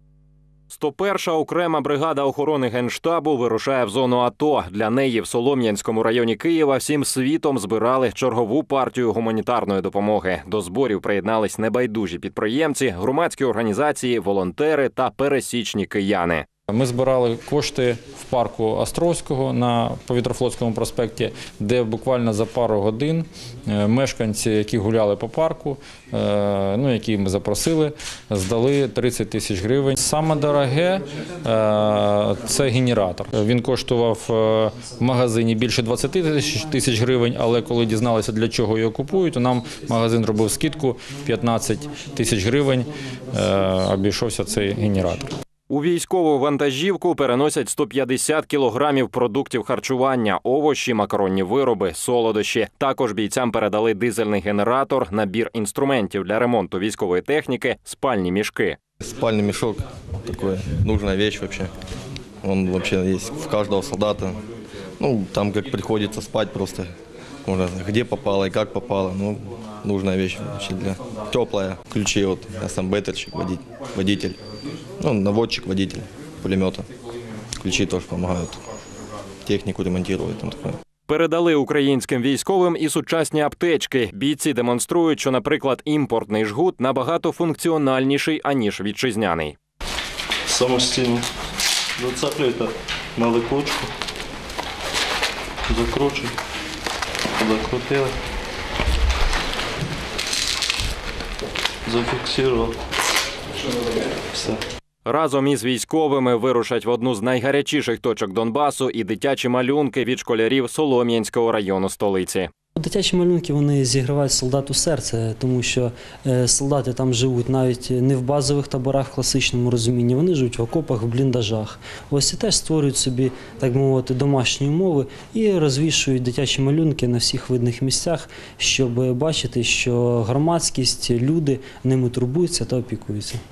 101-ша окрема бригада охорони генштабу вирушає в зону АТО. Для неї в Солом'янському районі Києва всім світом збирали чергову партію гуманітарної допомоги. До зборів приєднались небайдужі підприємці, громадські організації, волонтери та пересічні кияни. Ми збирали кошти в парку Островського на повітрофлотському проспекті, де буквально за пару годин е, мешканці, які гуляли по парку, е, ну які ми запросили, здали 30 тисяч гривень. Саме дороге е, це генератор. Він коштував в магазині більше 20 тисяч- гривень, але коли дізналися, для чого його купують, то нам магазин робив скидку 15 тисяч гривень. Обійшовся цей генератор. У військову вантажівку переносять 150 кілограмів продуктів харчування, овочі, макаронні вироби, солодощі. Також бійцям передали дизельний генератор, набір інструментів для ремонту військової техніки, спальні мішки. Спальный мешок такой нужная вещь вообще. Он вообще есть в каждого солдата. Ну, там как приходится спать просто. Можно где попало и как попало. Ну, нужная вещь вообще для теплая. Ключи вот, я сам бетельщик, водитель, водитель. Ну, наводчик, водитель пулемета. Ключи тоже помогают. Технику там такое. Передали українським військовим і сучасні аптечки. Бійці демонструють, що, наприклад, імпортний жгут набагато функціональніший аніж вітчизняний. самостійно. Зацеплюєте на липучку, закручуєте, закрутили, Зафіксував. Все. Разом із військовими вирушать в одну з найгарячіших точок Донбасу і дитячі малюнки від школярів Солом'янського району столиці. Дитячі малюнки вони зігрівають солдату серце, тому що е, солдати там живуть навіть не в базових таборах в класичному розумінні, вони живуть в окопах, в бліндажах. Ось і теж створюють собі, так би мовити, домашні умови і розвішують дитячі малюнки на всіх видних місцях, щоб бачити, що громадськість, люди ними турбуються та опікуються.